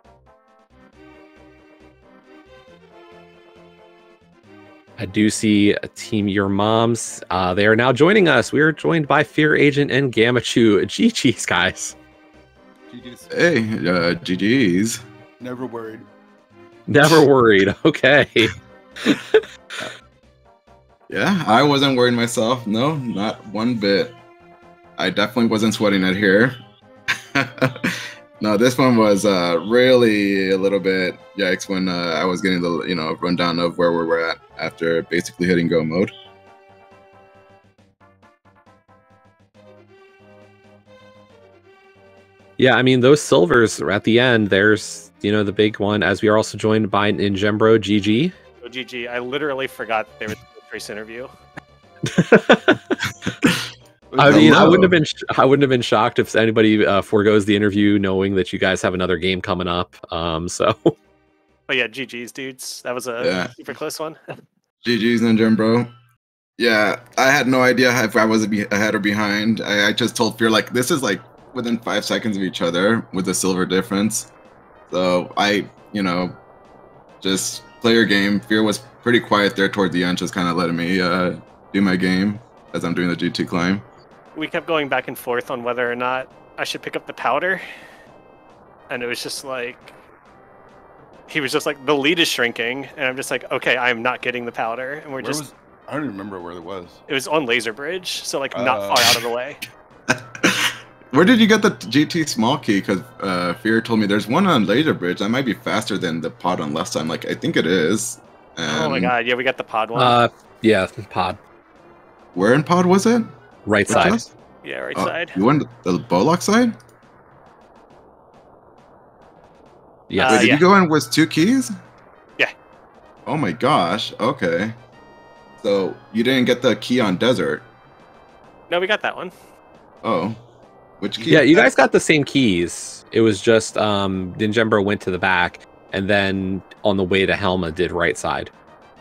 I do see a team your moms. Uh, they are now joining us. We are joined by Fear Agent and Gamachu. GG's, guys. GG's. Hey, uh, GG's. Never worried. Never worried. Okay. Yeah, I wasn't worried myself. No, not one bit. I definitely wasn't sweating it here. No, this one was uh, really a little bit yikes when uh, I was getting the you know rundown of where we were at after basically hitting go mode. Yeah, I mean those silvers are at the end. There's you know the big one. As we are also joined by Ninjembro GG. Oh, GG, I literally forgot there was a race interview. I mean, I wouldn't have been sh- I wouldn't have been shocked if anybody uh, foregoes the interview knowing that you guys have another game coming up. Um, so But yeah, GG's dudes. That was a Yeah. super close one. GG's Ninjembro. Yeah, I had no idea if I was ahead or behind. I, I just told Fear like this is like within five seconds of each other with a silver difference. So I, you know, just play your game. Fear was pretty quiet there toward the end, just kind of letting me uh, do my game as I'm doing the GT climb. We kept going back and forth on whether or not I should pick up the powder. And it was just like he was just like the lead is shrinking and I'm just like, okay, I'm not getting the powder and we're Where just was? I don't even remember where it was. it was on Laser Bridge, so like not Uh. far out of the way. Where did you get the GT small key? Because uh, Fear told me there's one on Laser Bridge. That might be faster than the pod on left side. I'm like, I think it is. oh my god, yeah, we got the pod one. uh, yeah, pod Where in pod was it? Right Which side. was? yeah, right Oh, side. You went the Bollock side? Yes. Uh, Wait, did yeah. you go in with two keys? Yeah. Oh my gosh. Okay. So you didn't get the key on desert. No, we got that one. Oh. Which key? Yeah, you guys got the same keys. It was just um Ninjembro went to the back and then on the way to Helma did right side.